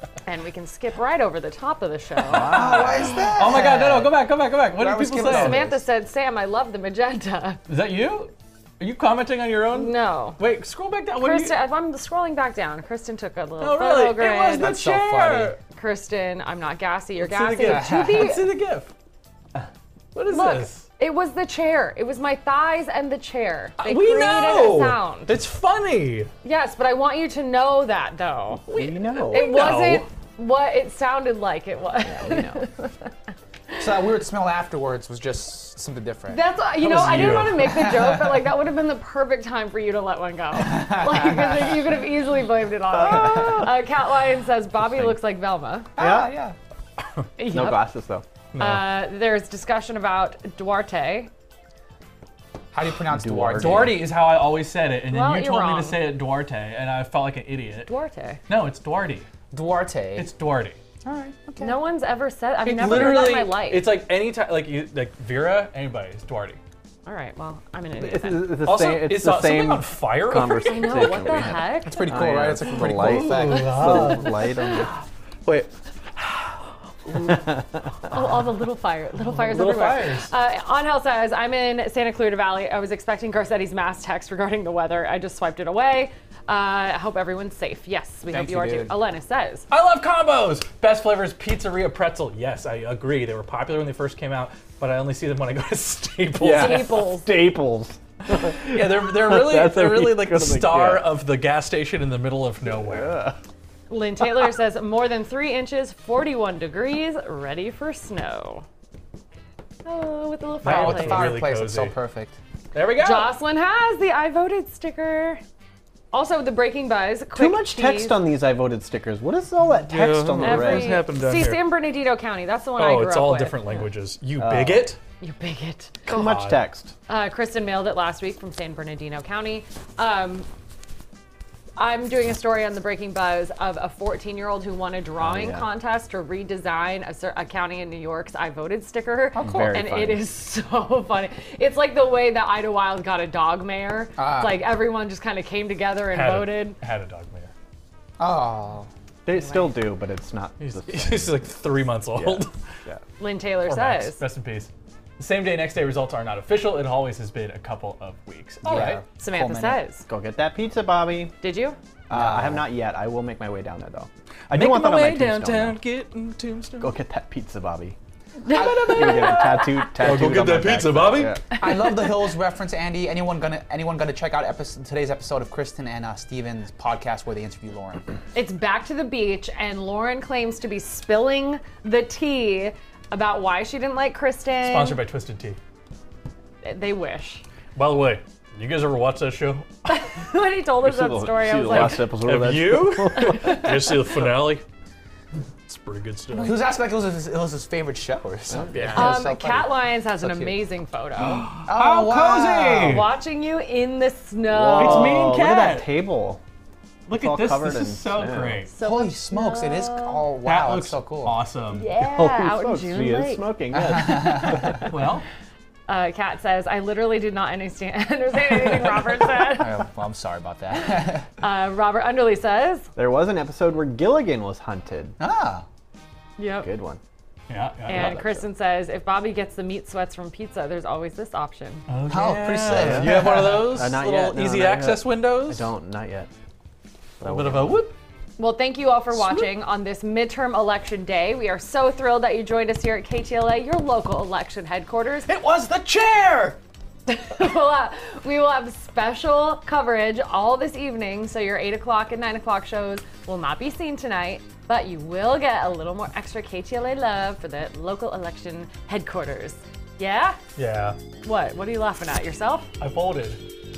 And we can skip right over the top of the show. why is that? Oh my God! No, no, go back, go back, go back. What did people say? Samantha said, Sam, I love the magenta. Is that you? Are you commenting on your own? No. Wait, scroll back down. What are you? Kristen, I'm scrolling back down. Kristen took a little Oh, really? photo grid. It was the That's so chair. Kristen, I'm not gassy. You're Let's see gassy. the gift. To be- Let's see the gift. What is Look, this? it was the chair. It was my thighs and the chair. They Uh, we created know. a sound. It's funny. Yes, but I want you to know that though. We know. it we wasn't know. what it sounded like it was. So uh, that weird smell afterwards was just something different. That's uh, you know I didn't want to make the joke, but like that would have been the perfect time for you to let one go. Like 'cause, like, you could have easily blamed it on me. Uh, Cat Lion says Bobby looks like Velma. Ah, yeah. No Yep. glasses though. Uh, there's discussion about Duarte. How do you pronounce Duarte? Duarte? Duarte is how I always said it, and then Well, you you're told me wrong. to say it Duarte, and I felt like an idiot. Duarte. No, it's Duarte. Duarte. It's Duarte. All right. Okay. No one's ever said. I've never heard Literally, that in my life. it's like any time, like you, like Vera, anybody, it's Duarte. All right. Well, I'm an idiot. It's, then. it's the Also, same. It's is, the uh, something same on fire over here? Conversation. I know, what the we had. heck? It's pretty Oh, cool, yeah, right? It's like a the pretty light. cool effect. It's the light on the- Wait, Oh, all the little fire, little fires Little everywhere. fires. Uh, Angel says, I'm in Santa Clarita Valley. I was expecting Garcetti's mass text regarding the weather. I just swiped it away. Uh, I hope everyone's safe. Yes, we Thank hope you, you, are dude. too. Elena says, I love combos. Best flavors, pizzeria pretzel. Yes, I agree. They were popular when they first came out, but I only see them when I go to Staples. Staples. Staples. Yeah, they're they're really That's they're what really you like the gotta look star at. of the gas station in the middle of nowhere. Lynn Taylor says, more than three inches, 41 degrees, ready for snow. Oh, with a little Wow, fireplace. with the Fireplace, Really it's so cozy. perfect. There we go. Jocelyn has the I voted sticker. Also, the breaking buzz. Too much text on these I voted stickers. What is all that text on the every, red? See, San Bernardino County. That's the one I Oh, grew it's up all with. different languages. You Oh. bigot. You bigot. Too much God. text. Uh, Kristen mailed it last week from San Bernardino County. Um, I'm doing a story on the breaking buzz of a 14 year old who won a drawing Oh, yeah. contest to redesign a, cer- a county in New York's I voted sticker. Oh, cool. Very and funny. it is so funny. It's like the way that Ida Wild got a dog mayor. Ah. It's like everyone just kind of came together and Had a- voted. had a dog mayor. Oh. They still do, but it's not. the same. He's like three months old. Yeah. Lynn Taylor Or Max. says. Rest in peace. The same day, next day results are not official. It always has been a couple of weeks. Oh. All right. Samantha Cool minute. says. Go get that pizza, Bobby. Did you? Uh, I have not yet. I will make my way down there though. I do Making want that my on way my tombstone. downtown, though. getting tombstone. Go get that pizza, Bobby. You're getting tattooed, tattooed get on my that pizza, back. Bobby. Yeah. I love the Hills reference, Andy. Anyone gonna anyone gonna check out episode, today's episode of Kristen and uh, Steven's podcast where they interview Lauren? It's back to the beach, and Lauren claims to be spilling the tea about why she didn't like Kristen. Sponsored by Twisted Tea. They wish. By the way, you guys ever watch that show? when he told us See that the- story, see I the was last like, episode of Have that you? Did you see the finale? It's pretty good Oh stuff. He was asking like it was his, it was his favorite show or something. Yeah. It was um, so funny. Cat Lions has So an cute. amazing photo. Oh, wow. cozy! Watching you in the snow. me and Oh, Look at Kat. that table. Look it's at all this. covered This is in so snow. great. Holy smokes, it is. Oh, wow. that it's looks so cool. awesome. Yeah, Holy out smokes, in June she is late. smoking. Yes. well, Uh, Kat says, I literally did not understand, understand anything Robert said. well, I'm sorry about that. Uh, Robert Underly says, there was an episode where Gilligan was hunted. Ah, yep. good one. Yeah. yeah. love And that Kristen says, if Bobby gets the meat sweats from pizza, there's always this option. Oh, Oh, pretty sick. You have one of those Uh, not little yet. No, easy not yet. access windows. I don't, not yet. A little bit of a whoop. Well, thank you all for watching on this midterm election day. We are so thrilled that you joined us here at KTLA, your local election headquarters. It was the chair. we'll, uh, we will have special coverage all this evening, so your 8 o'clock and 9 o'clock shows will not be seen tonight, but you will get a little more extra KTLA love for the local election headquarters. Yeah? Yeah. What? What are you laughing at? Yourself? I folded.